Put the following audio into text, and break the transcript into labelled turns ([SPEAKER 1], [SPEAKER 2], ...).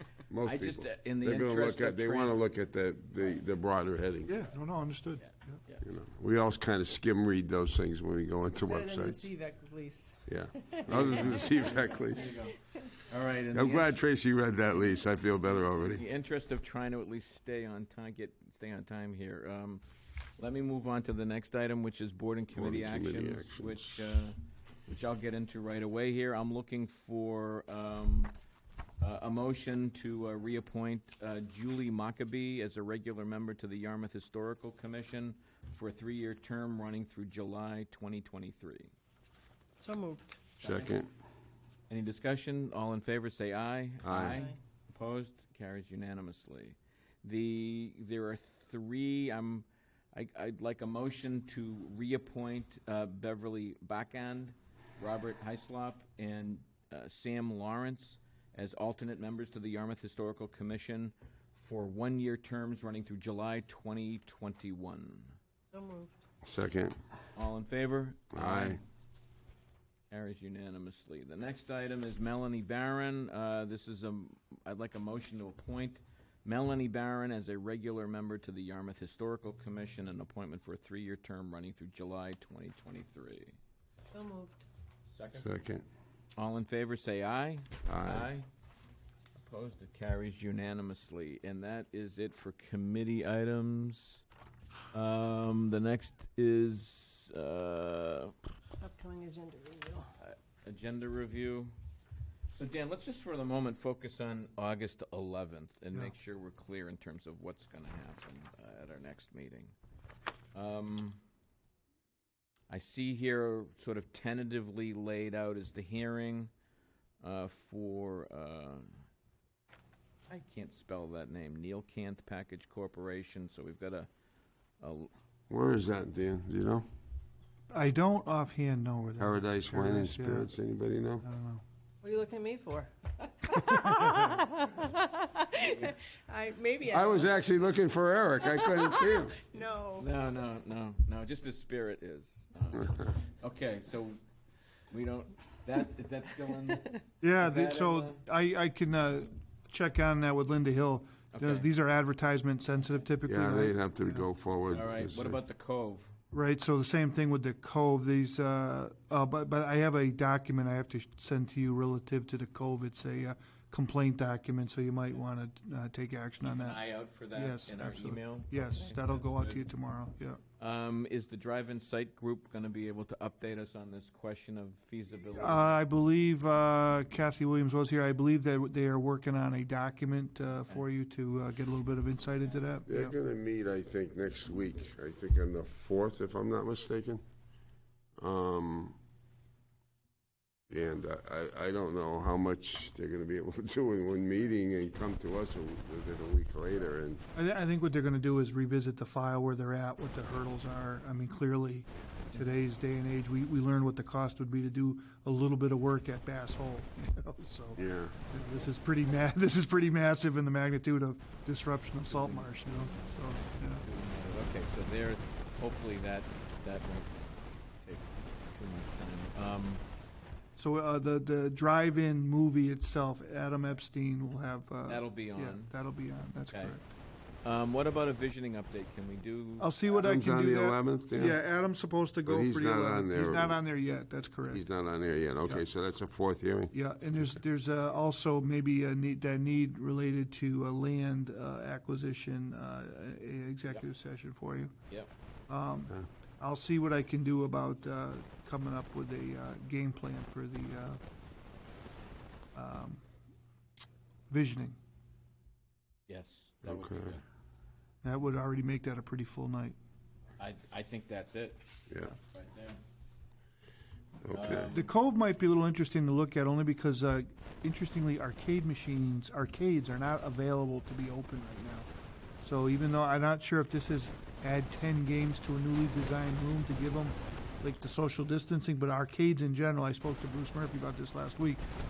[SPEAKER 1] Most
[SPEAKER 2] I just,
[SPEAKER 1] people.
[SPEAKER 2] uh, in the
[SPEAKER 1] They're gonna look
[SPEAKER 2] interest
[SPEAKER 1] at-
[SPEAKER 2] of
[SPEAKER 1] They wanna
[SPEAKER 2] trans-
[SPEAKER 1] look at the, the the broader heading.
[SPEAKER 3] Yeah, no, no, understood. Yeah.
[SPEAKER 1] you know. We all kind of skim read those things when we go into
[SPEAKER 4] Better than the
[SPEAKER 1] websites.
[SPEAKER 4] CVAC lease.
[SPEAKER 1] Yeah, other than the CFAC lease.
[SPEAKER 2] All right. in
[SPEAKER 1] I'm
[SPEAKER 2] the
[SPEAKER 1] glad Tracy read that lease. I feel better
[SPEAKER 2] In
[SPEAKER 1] already.
[SPEAKER 2] the interest of trying to at least stay on time, get, stay on time here, um, let me move on to the next item, which is board and
[SPEAKER 1] Board and
[SPEAKER 2] committee
[SPEAKER 1] committee
[SPEAKER 2] actions,
[SPEAKER 1] actions.
[SPEAKER 2] which, uh, which I'll get into right away here. I'm looking for, um, uh, a motion to uh, reappoint uh, Julie Maccabee as a regular member to the Yarmouth Historical Commission for a three-year term running through July 2023.
[SPEAKER 4] So moved.
[SPEAKER 1] Second,
[SPEAKER 2] Any discussion? All in favor, say aye.
[SPEAKER 1] Aye. Aye.
[SPEAKER 2] Opposed? Carries unanimously. The, there are three, I'm, I, I'd like a motion to reappoint uh, Beverly Backand, Robert Heislop, and uh, Sam Lawrence as alternate members to the Yarmouth Historical Commission for one-year terms running through July 2021.
[SPEAKER 4] So moved.
[SPEAKER 1] second,
[SPEAKER 2] All in favor?
[SPEAKER 1] aye.
[SPEAKER 2] Carries unanimously. The next item is Melanie Barron. Uh, This is a, I'd like a motion to appoint Melanie Barron as a regular member to the Yarmouth Historical Commission, an appointment for a three-year term running through July 2023.
[SPEAKER 4] So moved.
[SPEAKER 1] Second,
[SPEAKER 2] All in favor, say aye.
[SPEAKER 1] Aye.
[SPEAKER 2] Opposed, it carries unanimously. And that is it for committee items. Um, The next is uh,
[SPEAKER 4] Upcoming agenda review.
[SPEAKER 2] agenda review. So Dan, let's just for the moment focus on August 11th and
[SPEAKER 3] Yeah.
[SPEAKER 2] make sure we're clear in terms of what's going to happen uh, at our next meeting. Um, I see here sort of tentatively laid out is the hearing uh, for, uh, I can't spell that name, Neil Kant Package Corporation, so we've got a, a-
[SPEAKER 1] where is that, Dan? Do you know?
[SPEAKER 3] I don't offhand know where that is.
[SPEAKER 1] Paradise Wine and
[SPEAKER 3] Paradise, yeah.
[SPEAKER 1] Spirits, anybody know?
[SPEAKER 3] I don't know.
[SPEAKER 4] What are you looking at me for? I, maybe I.
[SPEAKER 1] I was actually looking for Eric, I couldn't see him.
[SPEAKER 4] No.
[SPEAKER 2] no, no, no, no, just the spirit is. uh, Okay, so we don't, that, is that still in?
[SPEAKER 3] Yeah,
[SPEAKER 2] Is
[SPEAKER 3] the-
[SPEAKER 2] that
[SPEAKER 3] so
[SPEAKER 2] in
[SPEAKER 3] I, I can uh, check on that with Linda Hill. Those-
[SPEAKER 2] Okay.
[SPEAKER 3] These are advertisement sensitive typically,
[SPEAKER 1] Yeah, they'd
[SPEAKER 3] right?
[SPEAKER 1] have to go forward.
[SPEAKER 2] All right,
[SPEAKER 1] to
[SPEAKER 2] what
[SPEAKER 1] say-
[SPEAKER 2] about the Cove?
[SPEAKER 3] Right, so the same thing with the Cove, these, uh, uh, but, but I have a document I have to send to you relative to the Cove. It's a uh, complaint document, so you might want to take action on
[SPEAKER 2] Keep an
[SPEAKER 3] that.
[SPEAKER 2] eye out for that
[SPEAKER 3] Yes,
[SPEAKER 2] in our
[SPEAKER 3] absolutely.
[SPEAKER 2] email.
[SPEAKER 3] Yes,
[SPEAKER 2] Okay,
[SPEAKER 3] that'll
[SPEAKER 2] that's
[SPEAKER 3] go out to
[SPEAKER 2] good.
[SPEAKER 3] you tomorrow, yeah.
[SPEAKER 2] Um, Is the drive-in site group going to be able to update us on this question of feasibility?
[SPEAKER 3] Uh, I believe uh, Kathy Williams was here. I believe that they are working on a document uh, for you to uh, get a little bit of insight into that.
[SPEAKER 1] They're
[SPEAKER 3] Yeah.
[SPEAKER 1] gonna meet, I think, next week, I think on the fourth, if I'm not mistaken. Um, and I- I, I don't know how much they're gonna be able to do in one meeting and come to us a w- with it a week later and,
[SPEAKER 3] I, thi- I think what they're going to do is revisit the file where they're at, what the hurdles are. I mean, clearly, today's day and age, we, we learned what the cost would be to do a little bit of work at Bass Hole. You know? So
[SPEAKER 1] yeah.
[SPEAKER 3] this is pretty ma- this is pretty massive in the magnitude of disruption of salt marsh. You know, so yeah.
[SPEAKER 2] Okay, so there, hopefully that, that won't take too much time. Um,
[SPEAKER 3] So uh, the the drive-in movie itself, Adam Epstein will have. Uh,
[SPEAKER 2] That'll be
[SPEAKER 3] yeah,
[SPEAKER 2] on.
[SPEAKER 3] that'll be on. That's
[SPEAKER 2] Okay.
[SPEAKER 3] correct.
[SPEAKER 2] um, What about a visioning update? Can we do?
[SPEAKER 3] I'll see what I
[SPEAKER 1] Adam's
[SPEAKER 3] can
[SPEAKER 1] on
[SPEAKER 3] do.
[SPEAKER 1] the
[SPEAKER 3] that-
[SPEAKER 1] 11th, yeah.
[SPEAKER 3] Adam's supposed to go
[SPEAKER 1] he's
[SPEAKER 3] for the
[SPEAKER 1] not
[SPEAKER 3] 11th.
[SPEAKER 1] on there.
[SPEAKER 3] He's not on there yet. That's correct.
[SPEAKER 1] He's not on there yet. Okay, so that's a fourth hearing.
[SPEAKER 3] yeah, and there's there's uh, also maybe a need that need related to a land uh, acquisition uh, a- a executive session for you.
[SPEAKER 2] Yep.
[SPEAKER 3] Um,
[SPEAKER 1] Okay.
[SPEAKER 3] I'll see what I can do about uh, coming up with a uh, game plan for the uh, um, visioning.
[SPEAKER 2] Yes, that would be
[SPEAKER 1] Okay.
[SPEAKER 2] good.
[SPEAKER 3] That would already make that a pretty full night.
[SPEAKER 2] I, I think that's it,
[SPEAKER 1] Yeah,
[SPEAKER 2] right there.
[SPEAKER 1] okay.
[SPEAKER 3] The Cove might be a little interesting to look at, only because, uh, interestingly, arcade machines, arcades are not available to be open right now. So even though I'm not sure if this is add ten games to a newly designed room to give them like the social distancing, but arcades in general, I spoke to Bruce Murphy about this last week.